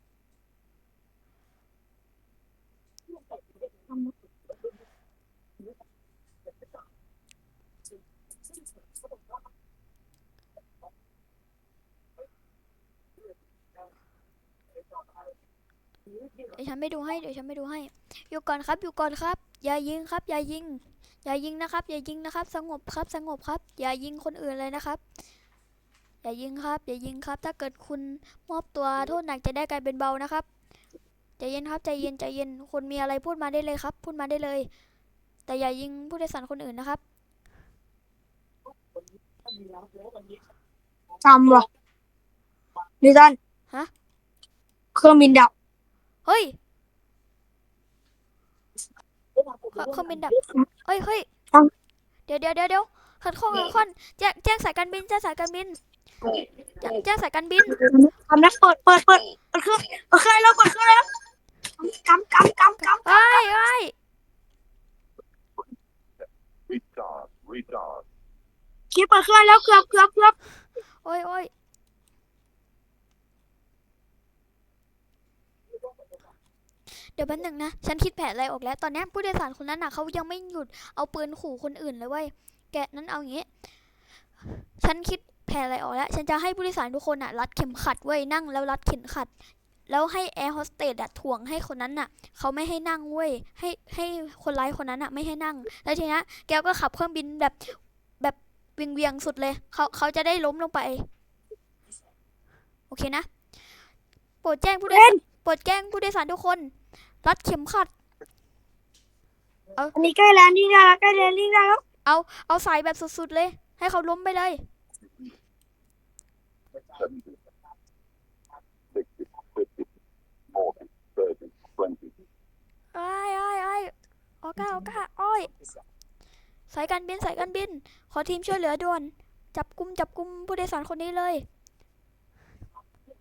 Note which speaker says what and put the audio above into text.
Speaker 1: เดี๋ยวฉันไม่ดูให้ เดี๋ยวฉันไม่ดูให้ อยู่ก่อนครับ อยู่ก่อนครับ อย่ายิงครับ อย่ายิง อย่ายิงนะครับ อย่ายิงนะครับ สงบครับ สงบครับ อย่ายิงคนอื่นเลยนะครับ อย่ายิงครับ อย่ายิงครับ ถ้าเกิดคุณมอบตัวโทษหนักจะได้กลายเป็นเบานะครับใจเย็นครับใจเย็นใจเย็นคุณมีอะไรพูดมาได้เลยครับ พูดมาได้เลย แต่อย่ายิงผู้โดยสารคนอื่นนะครับ
Speaker 2: จำว่ะนิตัน
Speaker 1: ฮะ
Speaker 2: เครื่องบินดับ
Speaker 1: เฮ้ยเคเครื่องบินดับเฮ้ยเฮ้ย
Speaker 2: เอ้า
Speaker 1: เดี๋ยวเดี๋ยวเดี๋ยวเดี๋ยวขัดข้องขัดข้องแจ้งแจ้งสายการบินแจ้งสายการบิน แจ้งแจ้งสายการบิน
Speaker 2: ทำนะเปิดเปิดเปิดเปิดเครื่องเปิดเครื่องแล้วเปิดเครื่องแล้วกำกำกำกำ
Speaker 1: เฮ้ยเฮ้ย
Speaker 3: Retard, retard.
Speaker 2: คิดเปิดเครื่องแล้วเกือบเกือบเกือบ
Speaker 1: โอ้ยโอ้ยเดี๋ยวแป๊บหนึงนะ ฉันคิดแผนอะไรออกแล้ว ตอนเนี้ยผู้โดยสารคนนั้นน่ะเขายังไม่หยุดเอาปืนขู่คนอื่นเลยเว้ย แกะนั้นเอาอย่างงี้ ฉันคิด แผนอะไรออกแล้ว ฉันจะให้ผู้โดยสารทุกคนอะรัดเข็มขัดเว้ยนั่งแล้วรัดเข็มขัด แล้วให้แอร์โฮสเตสอะถ่วงให้คนนั้นน่ะเขาไม่ให้นั่งเว้ยให้ให้คนร้ายคนนั้นอะไม่ให้นั่ง แล้วทีเนี้ยแกก็ขับเครื่องบินแบบแบบเวียงเวียงๆสุดเลยเขาเขาจะได้ล้มลงไป โอเคนะโปรดแจ้งผู้โดยสารโปรดแจ้งผู้โดยสารทุกคน รัดเข็มขัด
Speaker 2: อันนี้ใกล้แลนดิ้งได้แล้วใกล้แลนดิ้งได้แล้ว
Speaker 1: เอาสายแบบสุดๆเลย ให้เขาล้มไปเลย
Speaker 3: Seventy, sixty, fifty, forty, thirty, twenty.
Speaker 1: ไอ้ไอ้ไอ้ออก้าออก้าอ้อย สายการบินสายการบิน ขอทีมช่วยเหลือด่วน จับกุมจับกุมผู้โดยสารคนนี้เลย